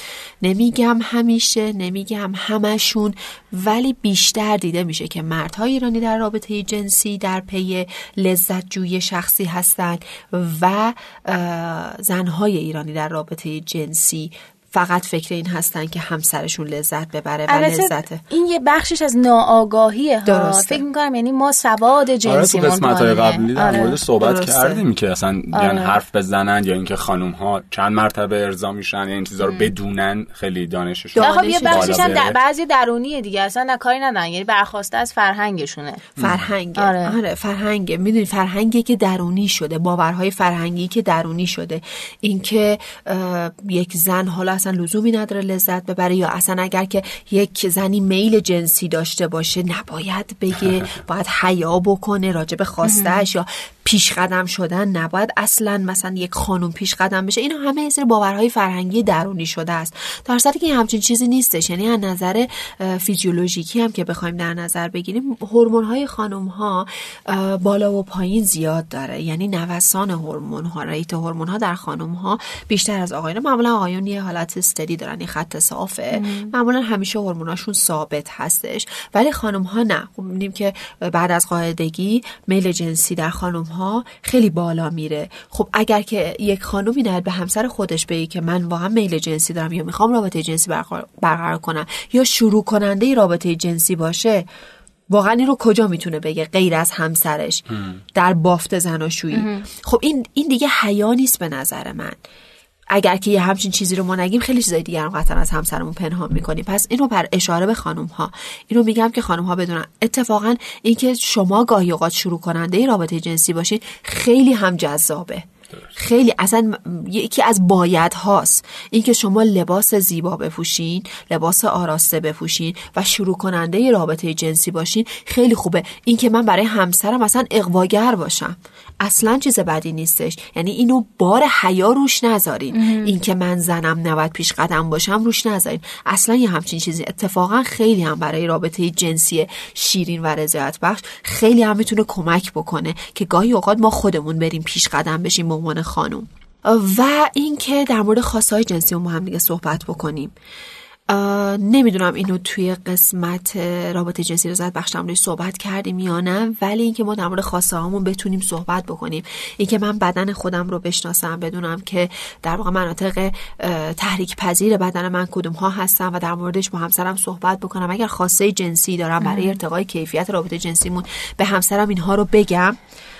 نمیگم همیشه نمیگم همشون ولی بیشتر دیده میشه که مردهای ایرانی در رابطه جنسی در پی لذت جوی شخصی هستند و زنهای ایرانی در رابطه جنسی فقط فکر این هستن که همسرشون لذت ببره و لذت این یه بخشش از ناآگاهیه ها. فکر می‌کنم یعنی ما سواد جنسی آره تو قسمت های قبلی در آره. مورد صحبت درسته. کردیم که اصلا آره. حرف بزنن یا اینکه خانم ها چند مرتبه ارضا میشن یا این چیزا رو بدونن خیلی دانششون خب یه بخشش هم در بعضی درونیه دیگه اصلا کاری ندارن. یعنی برخواسته از فرهنگشونه. فرهنگ آره, آره فرهنگ می‌دونی فرهنگی که درونی شده. باورهای فرهنگی که درونی شده. اینکه یک زن حالا اصلا لزومی نداره لذت ببره یا اصلا اگر که یک زنی میل جنسی داشته باشه نباید بگه باید حیا بکنه راجب خواستهش یا پیش قدم شدن نباید اصلا مثلا یک خانم پیش قدم بشه. اینا همه از باورهای فرهنگی درونی شده است. در صورتی که همچین چیزی نیستش. یعنی از نظر فیزیولوژیکی هم که بخوایم در نظر بگیریم هورمون های خانم ها بالا و پایین زیاد داره. یعنی نوسان هورمون ها ریت هورمون ها در خانم ها بیشتر از آقایان. معمولا آقایون یه حالت استدی دارن یه خط صافه. معمولا همیشه هورموناشون ثابت هستش. ولی خانم ها نه. خب که بعد از قاعدگی میل جنسی در خانم ها خیلی بالا میره. خب اگر که یک خانومی نه به همسر خودش بگه که من واقعا میل جنسی دارم یا می‌خوام رابطه جنسی برقرار کنم یا شروع کننده رابطه جنسی باشه واقعا این رو کجا می‌تونه بگه غیر از همسرش؟ در بافت زناشویی خب این این دیگه حیا نیست به نظر من. اگر که یه همچین چیزی رو ما نگیم خیلی چیزای دیگر هم قطعا از همسرمون پنهان می‌کنیم. پس اینو بر اشاره به خانم ها اینو میگم که خانم ها بدونن. اتفاقا اینکه شما گاهی اوقات شروع کننده ای رابطه جنسی باشید خیلی هم جذابه. خیلی اصلا یکی از باید هاست اینکه شما لباس زیبا بپوشین لباس آراسته بپوشین و شروع کننده رابطه جنسی باشین خیلی خوبه. اینکه من برای همسرم اصلا اقواگر باشم. اصلا چیز بدی نیستش. یعنی اینو بار حیا روش نذارین. اینکه من زنم نباید پیش قدم باشم روش نذارین. اصلا یه همچین چیزی. اتفاقا خیلی هم برای رابطه جنسی شیرین و رضایت بخش خیلی هم می‌تونه کمک بکنه که گاهی اوقات ما خودمون بریم پیش قدم بشیم به عنوان خانم. و اینکه در مورد خواستهای جنسی ما هم دیگه صحبت بکنیم. نمی‌دونم اینو توی قسمت رابطه جنسی رضایت بخش صحبت کردیم یا نه ولی اینکه ما در مورد خواسته هامون بتونیم صحبت بکنیم. اینکه من بدن خودم رو بشناسم بدونم که در واقع مناطق تحریک پذیر بدن من کدوم ها هستم و در موردش با همسرم صحبت بکنم. اگر خواسته جنسی دارم برای ارتقای کیفیت رابطه جنسیمون به همسرم اینها رو بگم